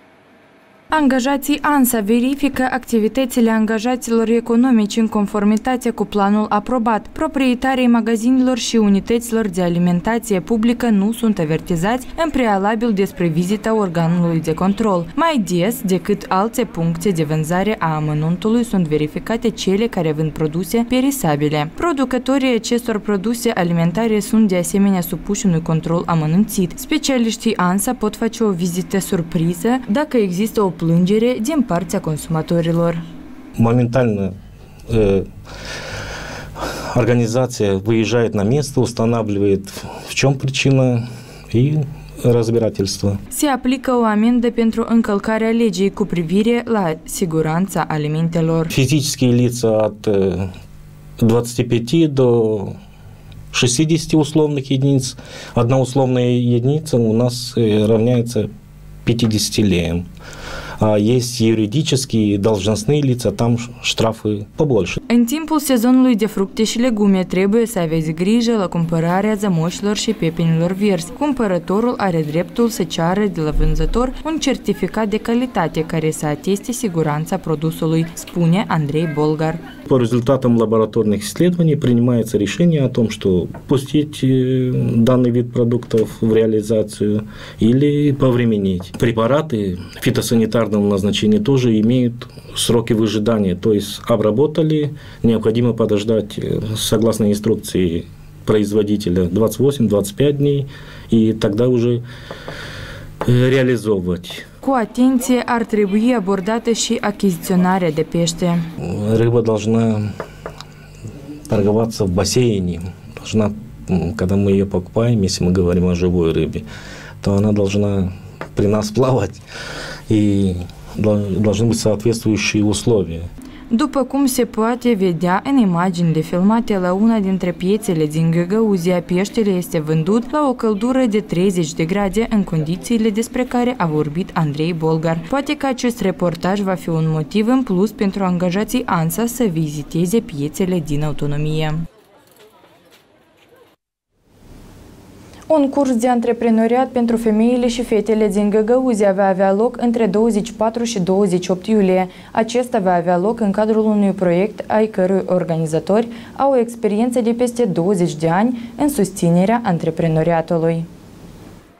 Angajații ANSA verifică activitățile angajaților economici în conformitate cu planul aprobat. Proprietarii magazinelor și unităților de alimentație publică nu sunt avertizați în prealabil despre vizita organului de control. Mai des decât alte puncte de vânzare a amănuntului sunt verificate cele care vând produse perisabile. Producătorii acestor produse alimentare sunt de asemenea supuși unui control amănunțit. Specialiștii ANSA pot face o vizită surpriză dacă există o plângere din partea consumatorilor. Моментально э, организация выезжает на место, устанавливает в чем причина и разбирательство. Se aplică o amendă pentru încălcarea legii cu privire la siguranța alimentelor. Физические лица от э, 25 до 60 условных единиц. Одна условная единица у нас э, равняется 50 леям. Есть юридические должностные лица, там штрафы побольше. În timpul sezonului de fructe și legume trebuie să aveți grijă la cumpărarea zămoșilor și pepinilor verzi. Cumpărătorul are dreptul să ceară de la vânzător un certificat de calitate care să ateste siguranța produsului, spune Andrei Bolgar. По результатам лабораторных исследований принимается решение о том, что пустить данный вид продуктов в реализацию или повременить. Препараты фитосанитарного назначения тоже имеют сроки выжидания, то есть обработали, необходимо подождать согласно инструкции производителя 28-25 дней, и тогда уже реализовывать. Cu atenție ar trebui abordată și achiziționarea de pește. Рыба должна торговаться в бассейне. Должна, когда мы ее покупаем, если мы говорим о живой рыбе, то она должна при нас плавать и должны быть соответствующие условия. După cum se poate vedea în imaginile filmate la una dintre piețele din Găgăuzia, peștele este vândut la o căldură de 30 de grade în condițiile despre care a vorbit Andrei Bolgar. Poate că acest reportaj va fi un motiv în plus pentru angajații ANSA să viziteze piețele din autonomie. Un curs de antreprenoriat pentru femeile și fetele din Găgăuzia va avea loc între 24 și 28 iulie. Acesta va avea loc în cadrul unui proiect ai cărui organizatori au o experiență de peste 20 de ani în susținerea antreprenoriatului